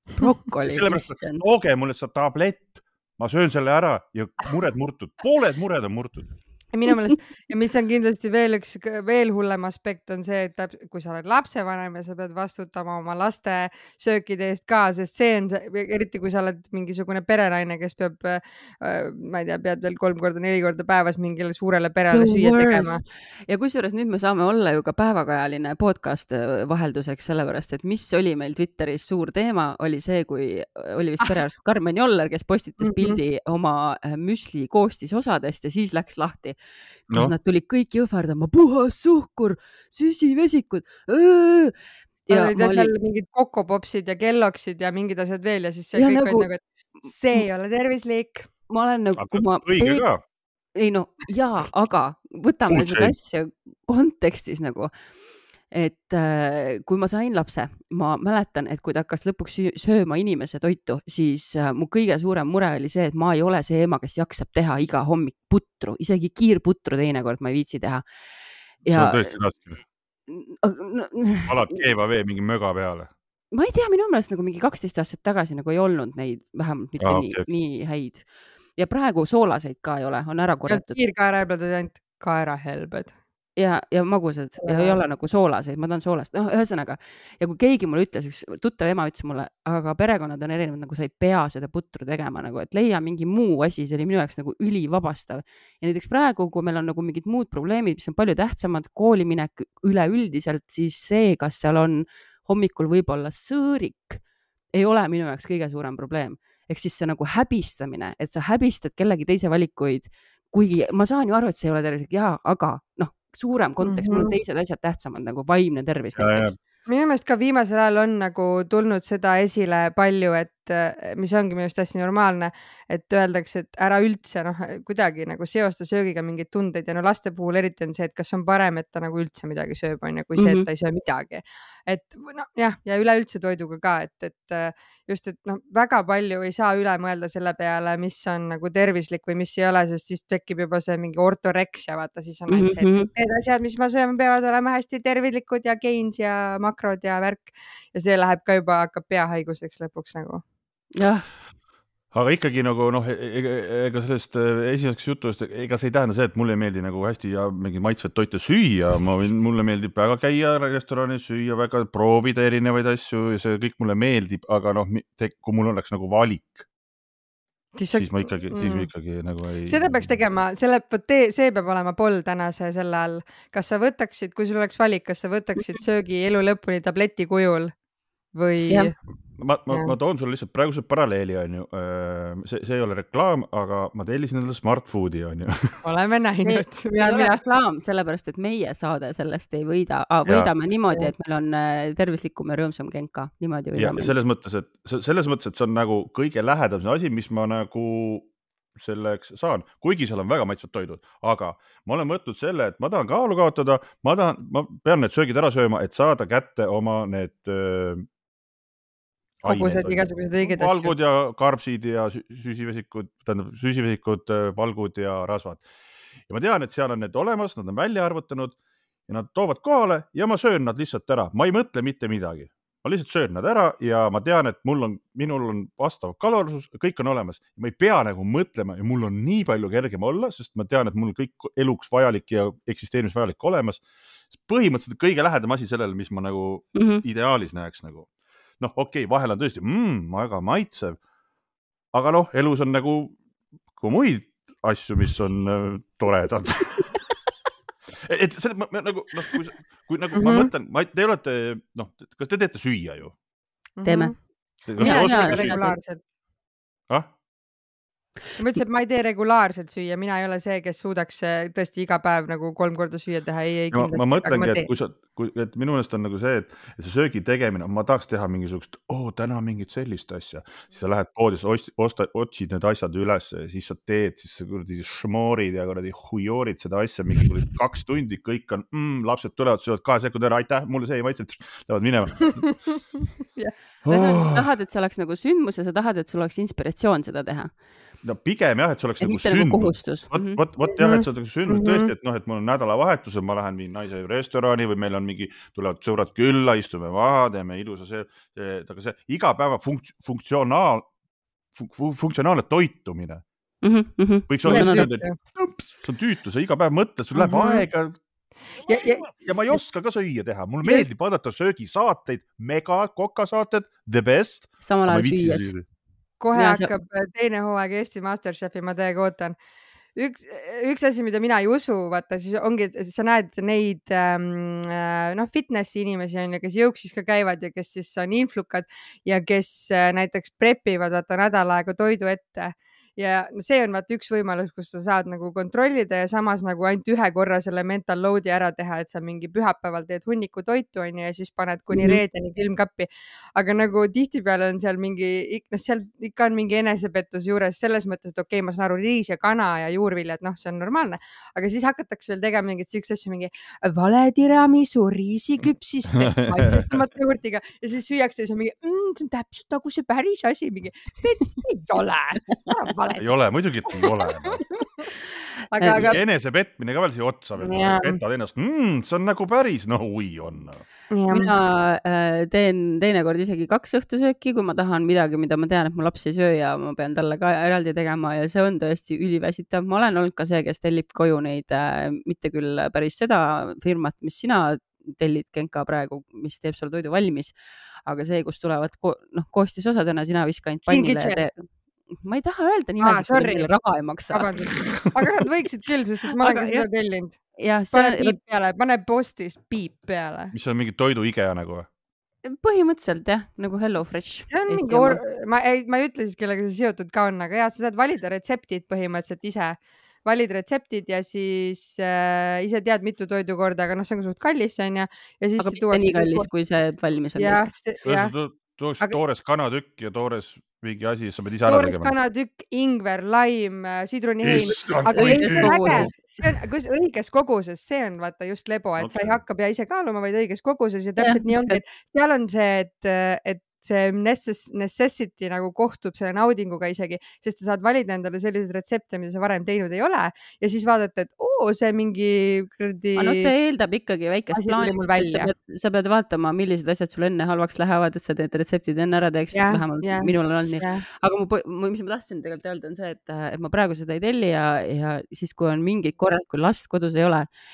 brokoli, issand. tooge mulle see tablett, ma söön selle ära ja mured murtud, pooled mured on murtud. ja minu meelest ja mis on kindlasti veel üks veel hullem aspekt on see, et täp, kui sa oled lapsevanem ja sa pead vastutama oma laste söökide eest ka, sest see on, eriti kui sa oled mingisugune perenaine, kes peab äh,, ma ei tea, pead veel kolm korda, neli korda päevas mingile suurele perele süüa tegema. ja kusjuures nüüd me saame olla ju ka päevakajaline podcast äh, vahelduseks, sellepärast et mis oli meil Twitteris suur teema, oli see, kui oli vist perearst Karmen Joller, kes postitas pildi mm -hmm. oma äh, müsli koostisosadest ja siis läks lahti kus no. nad tulid kõik jõhvardama, puhas suhkur, süsivesikud. ja olid seal olin... mingid kokopopsid ja kelloksid ja mingid asjad veel ja siis see ja kõik nagu... olid nagu, et see ei ole tervislik. ma olen nagu, kui ma. õige ka ei no jaa, aga võtame seda asja kontekstis nagu, et äh, kui ma sain lapse, ma mäletan, et kui ta hakkas lõpuks sööma inimese toitu, siis äh, mu kõige suurem mure oli see, et ma ei ole see ema, kes jaksab teha iga hommik putru, isegi kiirputru teinekord ma ei viitsi teha. see on tõesti raske. alad keeva vee mingi möga peale ma ei tea, minu meelest nagu mingi kaksteist aastat tagasi nagu ei olnud neid vähemalt mitte ah, nii okay., nii häid ja praegu soolaseid ka ei ole, on ära korjatud. kiirkaerahelbed olid ainult kaerahelbed ja, ja magusad ja ei ole nagu soolaseid, ma tahan soolast, noh, ühesõnaga ja kui keegi mulle ütles, üks tuttav ema ütles mulle, aga perekonnad on erinevad, nagu sa ei pea seda putru tegema nagu, et leia mingi muu asi, see oli minu jaoks nagu ülivabastav. ja näiteks praegu, kui meil on nagu mingid muud probleemid, mis on palju tähtsamad, kooliminek üleüldiselt, siis see, kas seal on hommikul võib-olla sõõrik, ei ole minu jaoks kõige suurem probleem. ehk siis see nagu häbistamine, et sa häbistad kellegi teise valikuid, kuigi ma saan ju aru, et see ei ole tervislik ja, aga noh, suurem kontekst mm, -hmm. mul on mhm. teised asjad tähtsamad nagu vaimne tervis näiteks minu meelest ka viimasel ajal on nagu tulnud seda esile palju, et mis ongi minu arust hästi normaalne, et öeldakse, et ära üldse noh, kuidagi nagu seosta söögiga mingeid tundeid ja no laste puhul eriti on see, et kas on parem, et ta nagu üldse midagi sööb, on ju, kui see, et mhm. ta ei söö midagi. et noh, jah, ja üleüldse toiduga ka, et, et just, et noh, väga palju ei saa üle mõelda selle peale, mis on nagu tervislik või mis ei ole, sest siis tekib juba see mingi ortoreksia, vaata, siis on ainult see, et mhm. need asjad, mis ma söön, peavad olema hästi tervislikud ja gains ja makrod ja värk ja see läheb ka juba, hakkab peahaiguseks lõpuks nagu. Jah. Aga ikkagi nagu noh, e-, e-, e-, ega sellest äh, esimeseks jutust, ega see ei tähenda see, et mulle ei meeldi nagu hästi ja mingeid maitsvaid toite süüa, ma võin, mulle meeldib väga käia restoranis, süüa väga, proovida erinevaid asju ja see kõik mulle meeldib, aga noh, kui mul oleks nagu valik, siis, siis ma ikkagi mm., siis ma ikkagi nagu ei. seda peaks tegema, selle, vot tee, see peab olema poll tänase selle all. kas sa võtaksid, kui sul oleks valik, kas sa võtaksid söögi elu lõpuni tableti kujul või? Ma, ma, ma toon sulle lihtsalt praeguse paralleeli, onju. see, see ei ole reklaam, aga ma tellisin endale Smart Foodi, onju. oleme näinud. see ei ole reklaam, sellepärast et meie saade sellest ei võida, võidame ja. niimoodi, et meil on tervislikum ja rõõmsam genka, niimoodi võidame. selles mõttes, et selles mõttes, et see on nagu kõige lähedam asi, mis ma nagu selleks saan, kuigi seal on väga maitsvad toidud, aga ma olen võtnud selle, et ma tahan kaalu kaotada, ma tahan, ma pean need söögid ära sööma, et saada kätte oma need kogused, igasugused õiged asjad. valgud ja karbsid ja süsivesikud, tähendab süsivesikud, valgud ja rasvad. ja ma tean, et seal on need olemas, nad on välja arvutanud ja nad toovad kohale ja ma söön nad lihtsalt ära, ma ei mõtle mitte midagi. ma lihtsalt söön nad ära ja ma tean, et mul on, minul on vastav kalorsus, kõik on olemas. ma ei pea nagu mõtlema ja mul on nii palju kergem olla, sest ma tean, et mul on kõik eluks vajalik ja eksisteerimisvajalik olemas. põhimõtteliselt kõige lähedam asi sellele, mis ma nagu mm -hmm. ideaalis näeks nagu noh, okei okay,, vahel on tõesti mm, väga maitsev. aga noh, elus on nagu ka muid asju, mis on äh, toredad et see nagu noh, kui, kui nagu mm -hmm. ma mhm. mõtlen, ma, te olete noh, kas te teete süüa ju? teeme. mina teen regulaarselt. ah? Ma ütlesin, et ma ei tee regulaarselt süüa, mina ei ole see, kes suudaks äh, tõesti iga päev nagu kolm korda süüa teha, ei, ei kindlasti. ma mõtlengi, et kui sa, kui, et minu meelest on nagu see, et, et see söögi tegemine, ma tahaks teha mingisugust, oo täna mingit sellist asja, siis sa lähed poodi, sa ost, osta, otsid need asjad üles ja siis sa teed, siis sa kuradi šmoorid ja kuradi huioorid seda asja mingi kuradi kaks tundi, kõik on mm,, lapsed tulevad, söövad kahe sekundi ära, aitäh, mulle see ei maitsenud, lähevad minema. Yeah.. Oh. sa tahad, et see oleks nagu sündmus ja sa tahad, et sul oleks inspiratsioon seda teha no pigem jah, et see oleks et nagu, nagu sündmus. vot, mhm. vot, vot jah, et see oleks nagu sündmus mm -hmm. tõesti, et noh, et mul on nädalavahetusel, ma lähen viin naise restorani või meil on mingi, tulevad sõbrad külla, istume maha, teeme ilusa see, see, aga see igapäeva funkt, funktsionaal fun,, funktsionaalne toitumine mm. -hmm. võiks olla niimoodi, et see on tüütu, sa iga päev mõtled, sul läheb mm -hmm. aega ja, ja, ja ma ei oska ka süüa teha, mulle meeldib vaadata söögisaateid, mega kokasaated, the best. samal ajal süües kohe ja, hakkab see... teine hooaeg Eesti Masterchefi, ma täiega ootan. üks, üks asi, mida mina ei usu, vaata siis ongi, sa näed neid ähm, äh, noh, fitnessi inimesi on ju, kes jõuksis ka käivad ja kes siis on influkad ja kes äh, näiteks prep ivad vaata nädal aega toidu ette ja see on vaata üks võimalus, kus sa saad nagu kontrollida ja samas nagu ainult ühe korra selle mental load'i ära teha, et sa mingi pühapäeval teed hunniku toitu onju ja siis paned kuni mm -hmm. reedeni külmkappi. aga nagu tihtipeale on seal mingi, noh, seal ikka on mingi enesepettus juures selles mõttes, et okei okay,, ma saan aru, riis ja kana ja juurviljad, noh, see on normaalne, aga siis hakatakse veel tegema mingeid siukseid asju, mingi vale tiramisu riisiküpsistest maitsestamata juurtiga ja siis süüakse ja siis on mingi mmm, see on täpselt nagu see päris asi, mingi ei ole vale. ei ole, muidugi, et ei ole no. aga, aga. enesepetmine ka veel siia otsa veel, petad ennast mmm,, see on nagu päris, no ui on. mina äh, teen teinekord isegi kaks õhtusööki, kui ma tahan midagi, mida ma tean, et mu laps ei söö ja ma pean talle ka eraldi tegema ja see on tõesti üliväsitav. ma olen olnud ka see, kes tellib koju neid äh,, mitte küll päris seda firmat, mis sina tellid Genka praegu, mis teeb sulle toidu valmis, aga see, kust tulevad ko noh, koostisosadena, sina viska ainult pannile ma ei taha öelda nimesid, kui neile raha ei maksa. aga nad võiksid küll, sest et ma olen ka seda tellinud. pane piip peale, pane postis piip peale. mis on mingi toidu IKEA nagu või? põhimõtteliselt jah, nagu Hello Fresh. see on mingi or..., ma ei, ma ei ütle siis, kellega see seotud ka on, aga ja sa saad valida retseptid põhimõtteliselt ise valid retseptid ja siis äh, ise tead, mitu toidukorda, aga noh, see on ka suht kallis, onju. aga mitte nii kallis, kui see valmis on. jah, jah. Toores aga... kanatükk ja toores mingi asi, sa pead ise ära tegema. kanatükk, ingver, laim, äh, sidrunihein. aga õiges koguses. kus õiges koguses, see on vaata just lebo, et okay. sa ei hakka pea ise kaaluma, vaid õiges koguses ja täpselt ja, nii ongi, et seal on see, et, et see necessity nagu kohtub selle naudinguga isegi, sest sa saad valida endale selliseid retsepte, mida sa varem teinud ei ole ja siis vaadata, et oo, see mingi kuradi. no see eeldab ikkagi väikest plaani, sest sa pead, sa pead vaatama, millised asjad sul enne halvaks lähevad, et sa need retseptid enne ära teeks, vähemalt ja, minul on olnud nii. aga mu, mis ma tahtsin tegelikult öelda, on see, et, et ma praegu seda ei telli ja, ja siis, kui on mingid korrad, kui last kodus ei ole